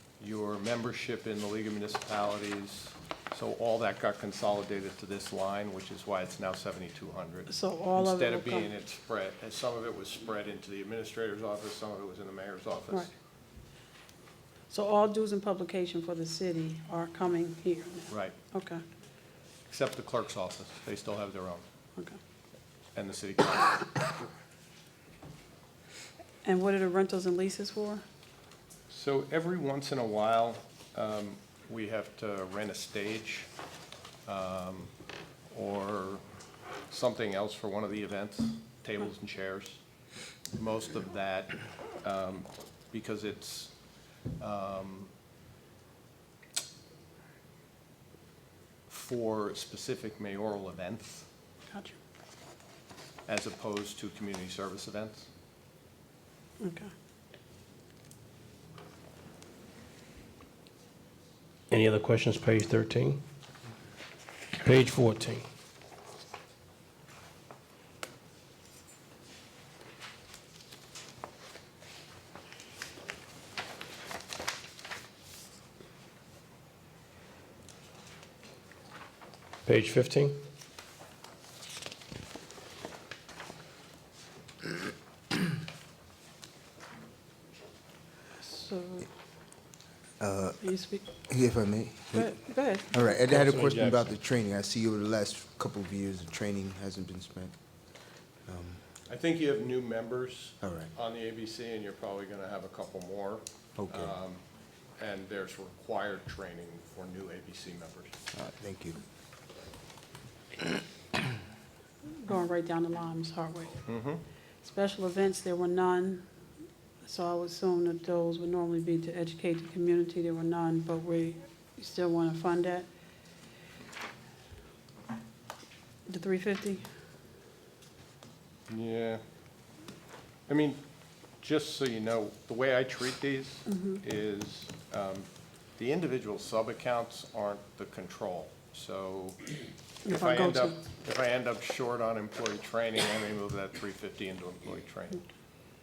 your membership in the League of Municipalities. So all that got consolidated to this line, which is why it's now seventy-two hundred. So all of it Instead will of come. being it spread, and some of it was spread into the administrator's office, some of it was in the mayor's office. Right. So all dues and publication for the city are coming here now? Right, Okay, except the clerk's office, they still have their own, okay. and the city council. And what are the rentals and leases for? So every once in a while, um, we have to rent a stage um, or something else for one of the events, tables and chairs. Most of that, um, because it's, um, for specific mayoral events Gotcha, as opposed to community service events. okay. Any other questions, page 13? Page 14. Page 15? So, you speak, If I may. go ahead, go ahead. All right, and I had a Councilman question about the Jackson. training. I see over the last couple of years, the training hasn't been spent. I think you have new members. All right. On the ABC, and you're probably going to have a couple more. Okay. Um, And there's required training for new ABC members. All right, Thank you. going right down the line, Ms. Hartwick. Special events, there were none, so I would assume that those would normally be to educate the community, there were none, but we still want to fund that. The three fifty, Yeah. I mean, just so you know, the way I treat these is, um, the individual sub-accounts aren't the control. So if I I go end to- up, if I end up short on employee training, I may move that three fifty into employee training.